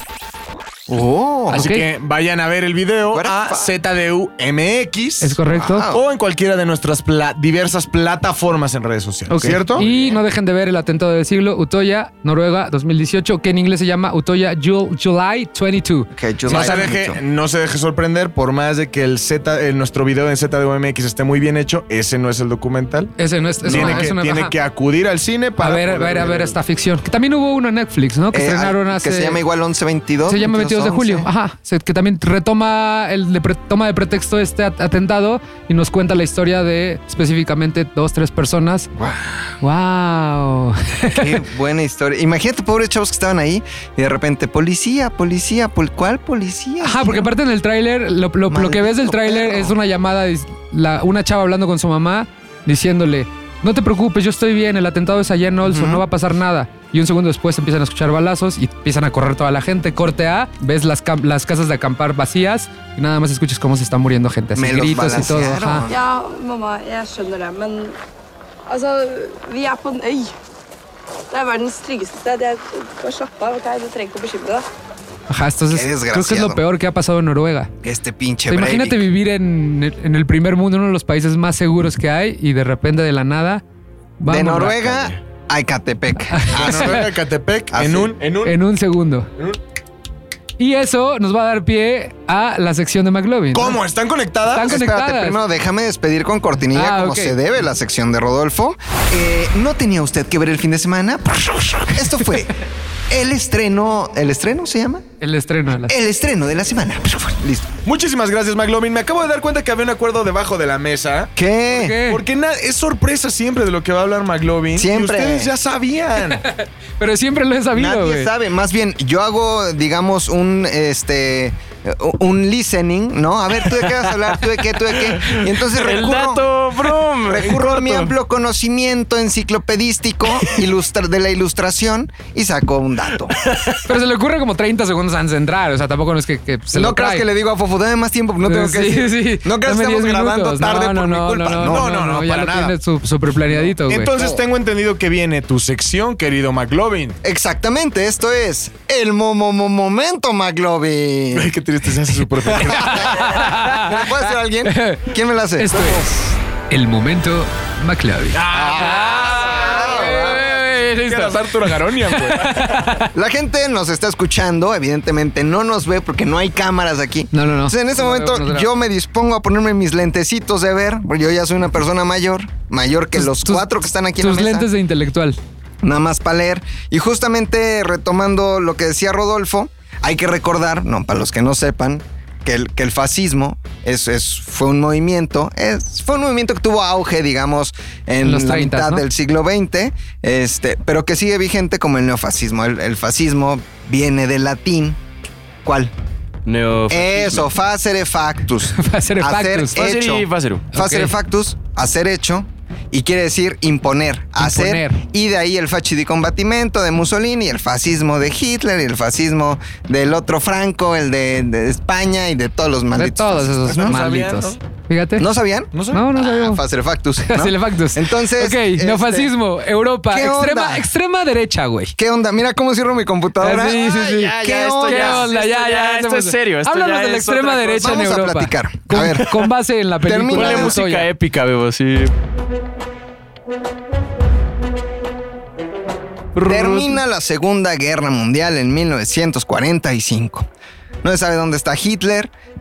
Oh, Así Ok. que vayan a ver el video What the a fuck? ZDUMX. ¿Es correcto? Wow. O en cualquiera de nuestras pla- diversas plataformas en redes sociales, Ok. ¿cierto? Y no dejen de ver el atentado del siglo, Utoya, Noruega, 2018, que en inglés se llama Utoya Jul- July 22. que yo eh, No like se, mucho. deje, no se deje sorprender, por más de que el Z, eh, nuestro video en ZDUMX esté muy bien hecho, ese no es el documental. Ese no es, es tiene una- que, es una- tiene ajá. que acudir al cine a para. ver, a poder ver, a ver esta ficción. Que también hubo uno en Netflix, ¿no? Que Eh, estrenaron al- hace... Que se llama igual 1122. Se llama 22 de julio, 11. ajá. Se- Que también retoma el de pre- toma de pretexto este at- atentado y nos cuenta la historia de específicamente dos, tres personas. Wow. Qué buena historia. Imagínate, pobres chavos que estaban ahí y de repente, policía, policía, pol- ¿cuál policía? Ajá, porque aparte en el tráiler, lo, lo- lo que ves del Maldito tráiler perro. es una llamada, dis- la- una chava hablando con su mamá, diciéndole, no te preocupes, yo estoy bien, el atentado es allá en Olson, no va a pasar nada. Y un segundo después empiezan a escuchar balazos y empiezan a correr toda la gente. Corte A, ves las, cam- las casas de acampar vacías y nada más escuchas cómo se está muriendo gente. Así, Me los gritos y todo. balacearon. Ajá. Ja, mamma, jeg skjønner det, men altså, vi er på en øy. Det er verdens tryggeste sted. Jeg bare slapp av, ok? Du trenger ikke å bekymre deg. Ajá, entonces Qué creo que es lo desgraciado. peor que ha pasado en Noruega. Este O pinche sea, Breivik. imagínate vivir en el, en el primer mundo, uno de los países más seguros que hay, y de repente de la nada. vamos De a la Noruega a Ecatepec. Ah, A Noruega, Catepec, Así. en un. En un En un segundo. Y eso nos va a dar pie a la sección de McLovin. ¿no? ¿Cómo? ¿Están conectadas? Están Espérate, conectadas. primero déjame despedir con cortinilla Ah, como ok. se debe la sección de Rodolfo. Eh, ¿No tenía usted que ver el fin de semana? Esto fue el estreno. ¿El estreno se llama? El estreno. de la- El estreno de la semana. Listo. Muchísimas gracias, McLovin. Me acabo de dar cuenta que había un acuerdo debajo de la mesa. ¿Qué? ¿Qué? Porque na- es sorpresa siempre de lo que va a hablar McLovin. Siempre. Y ustedes ya sabían. Pero siempre lo he sabido, Nadie güey. sabe. Más bien, yo hago, digamos, un este un listening, ¿no? A ver, ¿tú de qué vas a hablar? ¿Tú de qué? ¿Tú de qué? Y entonces El recurro, dato, bro. recurro a mi amplio conocimiento enciclopedístico ilustra- de la ilustración y saco un dato. Pero se le ocurre como 30 segundos antes de entrar. O sea, tampoco no es que, que se no lo creas trae. que le digo a Fofo, dame más tiempo, no tengo que Sí, decir. sí. No creas que Dame estamos 10 grabando minutos. tarde no, por mi culpa. No, no, no, no, no, para ya nada. lo tiene su- súper planeadito, Pues, güey. Entonces tengo entendido que viene tu sección, querido McLovin. Exactamente, esto es el momo momento McLovin. Ay, qué triste se hace su propio. ¿Me la puede hacer alguien? ¿Quién me la hace? Esto es el momento McLovin. Ah, ah, ah, Quieras Arturo Garonia, güey. La gente nos está escuchando, evidentemente no nos ve porque no hay cámaras aquí. No, no, no. Entonces, en este No momento vemos, no yo me dispongo a ponerme mis lentecitos de ver, porque yo ya soy una persona mayor, mayor que Tus- los tus- cuatro que están aquí en la Tus mesa. lentes de intelectual. nada más para leer. Y justamente retomando lo que decía Rodolfo, hay que recordar, no, para los que no sepan, que el, que el fascismo es, es- fue un movimiento, es- fue un movimiento que tuvo auge, digamos, en En los la 30s, mitad ¿no? del siglo XX, este, pero que sigue vigente como el neofascismo. El, el fascismo viene del latín. ¿Cuál? Eh, Neo. Eso, facere factus. Facere Hacer factus. Ah, hecho. Facere facero. Facere Ok. factus, hacer hecho. y quiere decir imponer, hacer. Y de ahí el fachi combatimento de Mussolini, el fascismo de Hitler y el fascismo del otro Franco, el de, de España y de todos los malditos. todos esos fascistas, ¿no? malditos. ¿No sabían, no? Fíjate. ¿No sabían? No sabía. No, no sabía. Ah, Facerfactus. ¿no? Facerfactus. Entonces. este, Ok, neofascismo, Europa, ¿Qué extrema, onda? extrema derecha, güey. ¿Qué onda? Mira cómo cierro mi computadora. Ah, sí, sí, sí. ¿Qué onda? ¿Qué onda? Ya, ya, esto es serio, esto Háblanos ya de la es extrema otra derecha Vamos en a Europa. platicar. Con, A ver. con base en la película. Termina Ponle de la música eh, Zoya. épica, Bebo, sí. Termina la Segunda Guerra Mundial en 1945. No se sabe dónde está Hitler.